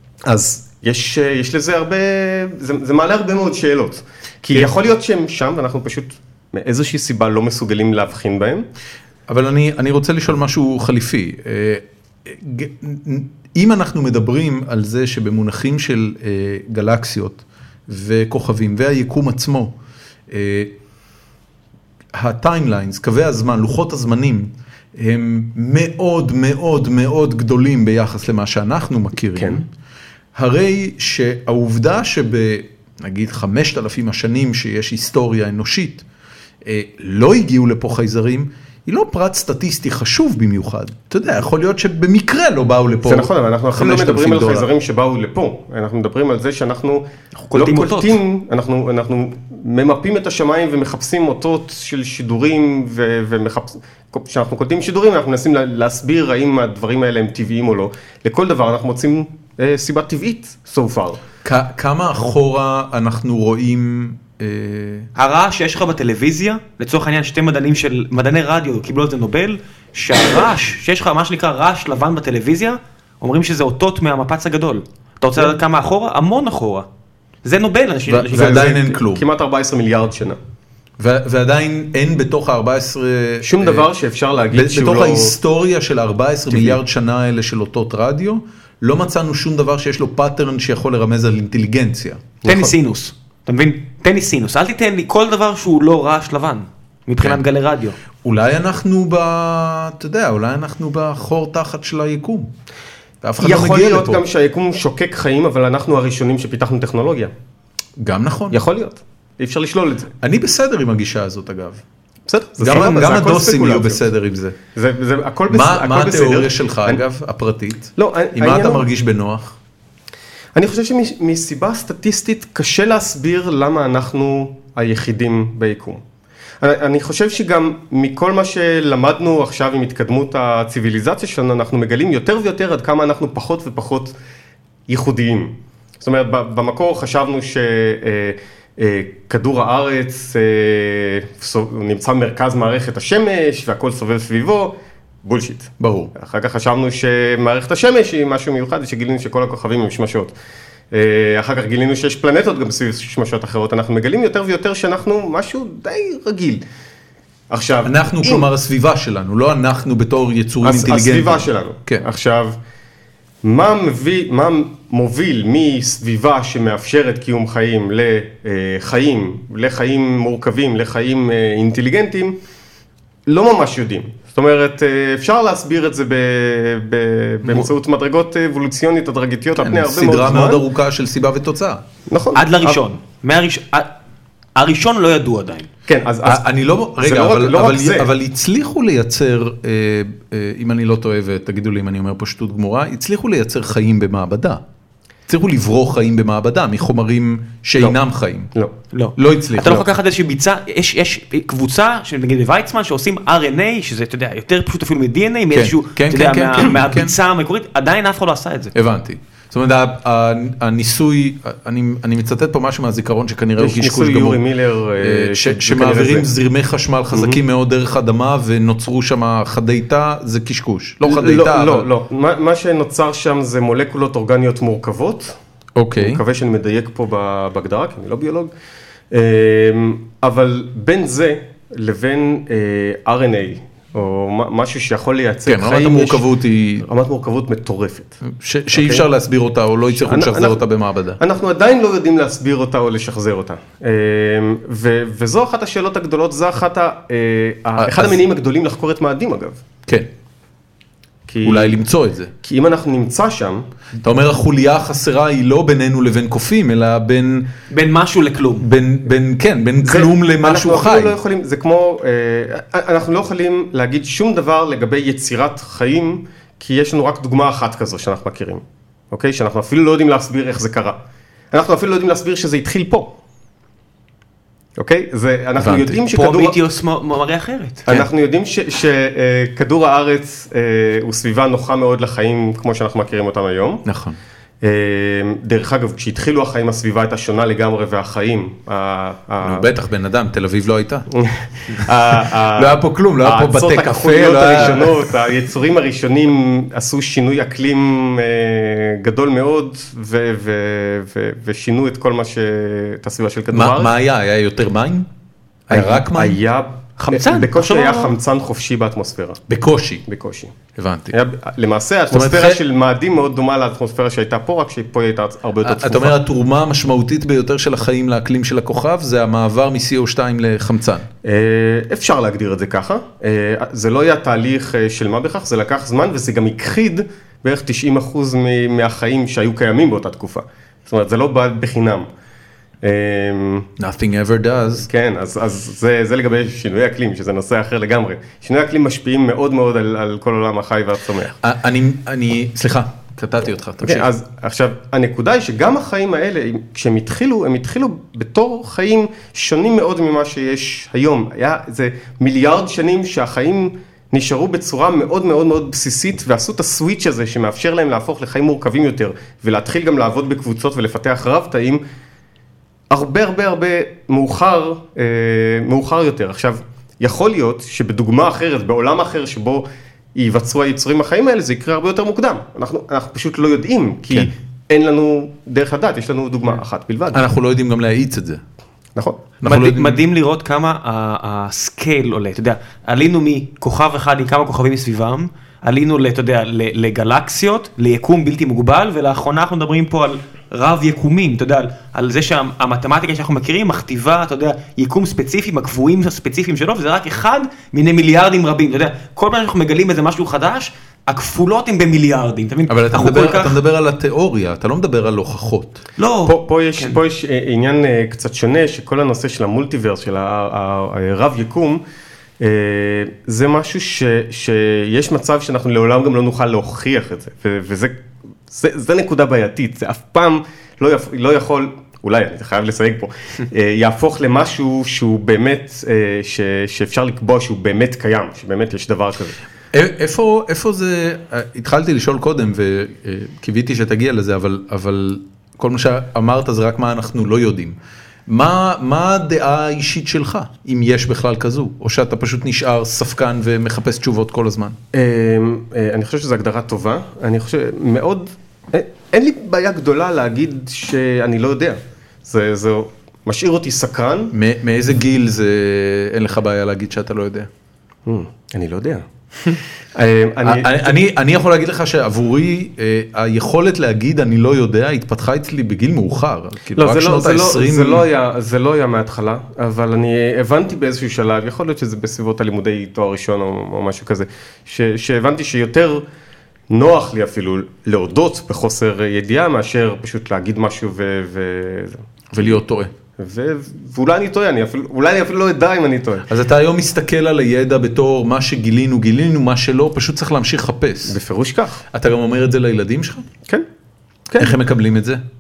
אז יש, אה, יש לזה הרבה, זה, זה מעלה הרבה מאוד שאלות, כי יכול להיות שהם שם ואנחנו פשוט מאיזושהי סיבה לא מסוגלים להבחין בהם. אבל אני, אני רוצה לשאול משהו חליפי. אה, ג- אם אנחנו מדברים על זה שבמונחים של אה, גלקסיות וכוכבים והיקום עצמו, אה, הטיימליינס, קווי הזמן, לוחות הזמנים, הם מאוד מאוד מאוד גדולים ביחס למה שאנחנו מכירים. כן. הרי שהעובדה שבנגיד 5,000 השנים שיש היסטוריה אנושית, אה, לא הגיעו לפה חייזרים, היא לא פרט סטטיסטי חשוב במיוחד. אתה יודע, יכול להיות שבמקרה לא באו לפה זה נכון, אבל אנחנו אפילו לא 5,000 מדברים על דולר. חייזרים שבאו לפה, אנחנו מדברים על זה שאנחנו לא קולטים אותות. קולטים, אנחנו, אנחנו ממפים את השמיים ומחפשים אותות של שידורים, ו- ומחפש- כשאנחנו קולטים שידורים אנחנו מנסים לה- להסביר האם הדברים האלה הם טבעיים או לא, לכל דבר אנחנו מוצאים אה, סיבה טבעית so far. כ- כמה אחורה אנחנו רואים... אה, הרעש שיש לך בטלוויזיה, לצורך העניין שתי מדענים של, מדעני רדיו קיבלו על זה נובל, שהרעש, שיש לך מה שנקרא רעש לבן בטלוויזיה, אומרים שזה אותות מהמפץ הגדול. אתה רוצה לדעת כמה אחורה? המון אחורה. זה נובל, אנשים... כן. ו- אנשים- ועדיין זה אין כלום. כמעט 14 מיליארד שנה. ו- ועדיין אין בתוך ה-14... שום דבר שאפשר אה, ב- להגיד שהוא בתוך לא... ההיסטוריה של 14 מיליארד שנה האלה של אותות רדיו, לא מצאנו שום דבר שיש לו פאטרן שיכול לרמז על אינטליגנציה. תן לי סינוס. אתה מבין? תן לי סינוס. אל תיתן לי כל דבר שהוא לא רעש לבן, כן. מבחינת גלי רדיו. אולי אנחנו ב... אתה יודע, אולי אנחנו בחור תחת של היקום. ואף אחד לא יכול מגיע להיות לפה. גם... גם שהיקום שוקק חיים, אבל אנחנו הראשונים שפיתחנו טכנולוגיה. נכון. יכול להיות. אי אפשר לשלול את זה. אני בסדר עם הגישה הזאת אגב. בסדר, זה גם, סבבה, גם זה הכל הדוסים יהיו ספקולציות. בסדר עם זה. זה, זה הכל, בס... מה, הכל מה בסדר. התיאוריה שלך אני, אגב, הפרטית? לא, עם מה העניין אתה הוא- מרגיש בנוח? אני חושב שמסיבה סטטיסטית קשה להסביר למה אנחנו היחידים ביקום. אני- אני חושב שגם מכל מה שלמדנו עכשיו עם התקדמות הציוויליזציה שלנו, אנחנו מגלים יותר ויותר עד כמה אנחנו פחות ופחות ייחודיים. זאת אומרת, ב- במקור חשבנו שכדור הארץ אה, סוב- נמצא במרכז מערכת השמש והכל סובב סביבו, בולשיט. ברור. אחר כך חשבנו שמערכת השמש היא משהו מיוחד, ושגילינו שכל הכוכבים הם שמשות. אה, אחר כך גילינו שיש פלנטות גם סביב שמשות אחרות, אנחנו מגלים יותר ויותר שאנחנו משהו די רגיל. עכשיו, אנחנו, אם- כלומר הסביבה שלנו, לא אנחנו בתור יצורים הס- אינטליגנטיים. הסביבה שלנו. כן. עכשיו, מה, מביא, מה מוביל מסביבה שמאפשרת קיום חיים לחיים, לחיים מורכבים, לחיים אה, אינטליגנטיים, לא ממש יודעים. זאת אומרת, אה, אפשר להסביר את זה ב, ב, באמצעות מדרגות אבולוציונית הדרגתיות על פני הרבה מאוד כן, סדרה זמן. מאוד ארוכה של סיבה ותוצאה. נכון. עד לראשון. מהראשון... הראשון לא ידעו עדיין. כן, אז... אז אני לא, זה רגע, לא רק- אבל, לא רק אבל, זה. אבל הצליחו לייצר, אה, אה, אם אני לא טועה ותגידו לי אם אני אומר פה שטות גמורה, הצליחו לייצר חיים במעבדה. הצליחו לברוא חיים במעבדה מחומרים שאינם חיים. לא. לא. לא הצליחו. אתה לא לא. יכול לקחת איזושהי ביצה, יש, יש קבוצה, שנגיד בוויצמן, שעושים RNA, שזה, אתה יודע, יותר פשוט אפילו מ-DNA, מאיזשהו, כן, אתה כן, יודע, כן, מה- כן, מהביצה המקורית, עדיין אף אחד לא עשה את זה. הבנתי. זאת אומרת, ה- ה- הניסוי, אני, אני מצטט פה משהו מהזיכרון שכנראה הוא יש קשקוש גמור. ניסוי יורי מילר, אה, אה, ש- שזה כנראה שמעבירים זה. זרמי חשמל חזקים מאוד דרך אדמה ונוצרו שם חדי תא, זה קשקוש. לא חדי תא, לא, לא, אבל- לא. מה, מה שנוצר שם זה מולקולות אורגניות מורכבות, אני אוקיי. מקווה שאני מדייק פה ב- בהגדרה, כי אני לא ביולוג. אמ, אבל בין זה לבין אה, RNA, או מ- משהו שיכול לייצר כן, חיים, רמת יש- אוקיי. המורכבות Mm. היא רמת מורכבות מטורפת. ש- שאי אפשר להסביר אותה או לא הצליחו אנ- לשחזר אנחנו- אותה במעבדה. אנחנו עדיין לא יודעים להסביר אותה או לשחזר אותה. אמ, ו- וזו אחת השאלות הגדולות, זה אחת ה- אה, ה- אחד אז- המניעים הגדולים לחקור את מאדים אגב. כן. כי כי, אולי למצוא את זה. כי אם אנחנו נמצא שם, אתה אומר החוליה החסרה היא לא בינינו לבין קופים, אלא בין, בין משהו לכלום. בין, בין, כן, בין כלום למשהו אנחנו אפילו חי. לא יכולים, זה כמו, אה, אנחנו לא יכולים להגיד שום דבר לגבי יצירת חיים, כי יש לנו רק דוגמה אחת כזו שאנחנו מכירים, אוקיי? שאנחנו אפילו לא יודעים להסביר איך זה קרה. אנחנו אפילו לא יודעים להסביר שזה התחיל פה. אוקיי? זה, אנחנו הבנתי. כן. יודעים פה שכדור... מיתיוס מ- מראה אחרת. אנחנו יודעים שכדור הארץ אה, הוא סביבה נוחה מאוד לחיים כמו שאנחנו מכירים אותם היום. נכון. אה, דרך אגב, כשהתחילו החיים הסביבה הייתה שונה לגמרי והחיים, ה- ה- נו, בטח, בן אדם, תל אביב לא הייתה. אה. ה- לא היה פה כלום, לא היה פה האצות בתי קפה, הכחוליות לא היה- הראשונות, היצורים הראשונים עשו שינוי אקלים אה, גדול מאוד ו- ו- ו- ושינו את כל מה ש... את הסביבה של כדור מה הארץ. מה היה? היה יותר מים? היה רק מים? היה... חמצן, בקושי תחשוב היה לא- על- חמצן חופשי באטמוספירה, בקושי, בקושי. הבנתי. היה, למעשה האטמוספירה אומרת, של מאדים מאוד דומה לאטמוספירה שהייתה פה, רק שפה היא הייתה הרבה יותר צפופה. אה, אתה אומר התרומה המשמעותית ביותר של החיים לאקלים של הכוכב זה המעבר מ-CO2 לחמצן. אה, אפשר להגדיר את זה ככה, אה, זה לא היה תהליך אה, של מה בכך, זה לקח זמן וזה גם הכחיד בערך 90 אחוז מהחיים שהיו קיימים באותה תקופה. זאת אומרת, זה לא בא בחינם. אה, Nothing ever does. כן, אז, אז זה, זה לגבי שינוי אקלים, שזה נושא אחר לגמרי. שינוי אקלים משפיעים מאוד מאוד על, על כל עולם החי והצומח. אה, אני, אני, סליחה, קטעתי אותך, תמשיך. כן, אז עכשיו, הנקודה היא שגם החיים האלה, כשהם התחילו, הם התחילו בתור חיים שונים מאוד ממה שיש היום. היה איזה מיליארד שנים שהחיים נשארו בצורה מאוד מאוד מאוד בסיסית, ועשו את הסוויץ' הזה שמאפשר להם להפוך לחיים מורכבים יותר, ולהתחיל גם לעבוד בקבוצות ולפתח רב-תאים, הרבה הרבה הרבה מאוחר, אה, מאוחר יותר. עכשיו, יכול להיות שבדוגמה אחרת, בעולם אחר שבו ייווצרו היצורים החיים האלה, זה יקרה הרבה יותר מוקדם. אנחנו, אנחנו פשוט לא יודעים, כי כן. כן. אין לנו דרך לדעת, יש לנו דוגמה אחת בלבד, אנחנו לא יודעים גם להאיץ את זה. נכון? אנחנו לא מדהים, יודעים- מדהים לראות כמה ה- הסקייל עולה, אתה יודע, עלינו מכוכב אחד עם כמה כוכבים מסביבם, עלינו, ל- אתה יודע, ל- לגלקסיות, ליקום בלתי מוגבל, ולאחרונה אנחנו מדברים פה על רב יקומים, אתה יודע, על, על זה שהמתמטיקה שאנחנו מכירים מכתיבה, אתה יודע, יקום ספציפי, עם הקבועים הספציפיים שלו, וזה רק אחד מיני מיליארדים רבים, אתה יודע, כל פעם שאנחנו מגלים איזה משהו חדש, הכפולות הן במיליארדים, אתה מבין? אבל אתה אנחנו מדבר, כל כך- אתה מדבר על התיאוריה, אתה לא מדבר על הוכחות. לא, פה, פה יש, כן. פה יש אה, עניין אה, קצת שונה, שכל הנושא של המולטיברס, של ה- ה- הרב יקום, אה, זה משהו ש, שיש מצב שאנחנו לעולם גם לא נוכל להוכיח את זה, ו- וזה זה, זה נקודה בעייתית, זה אף פעם לא, יפ, לא יכול, אולי, אני חייב לסייג פה, אה, יהפוך למשהו שהוא באמת, אה, ש, שאפשר לקבוע שהוא באמת קיים, שבאמת יש דבר כזה. א- איפה, איפה זה, אה, התחלתי לשאול קודם וקיוויתי שתגיע לזה, אבל, אבל כל מה שאמרת זה רק מה אנחנו לא יודעים. מה, מה הדעה האישית שלך, אם יש בכלל כזו, או שאתה פשוט נשאר ספקן ומחפש תשובות כל הזמן? אמ, אה, אני חושב שזו הגדרה טובה, אני חושב מאוד, אה, אין לי בעיה גדולה להגיד שאני לא יודע, זה, זה משאיר אותי סקרן, מ- מאיזה גיל זה, אין לך בעיה להגיד שאתה לא יודע? אמ, אני לא יודע. אמ, אני- אני, אני, אני יכול להגיד לך שעבורי אה, היכולת להגיד אני לא יודע התפתחה אצלי בגיל מאוחר, כאילו לא, רק זה לא, שנות זה, לא, ה-20, זה, לא היה, זה לא היה מההתחלה, אבל אני הבנתי באיזשהו שלב, יכול להיות שזה בסביבות הלימודי תואר ראשון או, או משהו כזה, ש, שהבנתי שיותר נוח לי אפילו להודות בחוסר ידיעה מאשר פשוט להגיד משהו ו... ו... ולהיות טועה. ו... ואולי אני טועה, אני אפילו, אולי אני אפילו לא אדע אם אני טועה. אז אתה היום מסתכל על הידע בתור מה שגילינו גילינו, מה שלא, פשוט צריך להמשיך לחפש. בפירוש כך, אתה גם אומר את זה לילדים שלך? כן. כן. איך הם מקבלים את זה?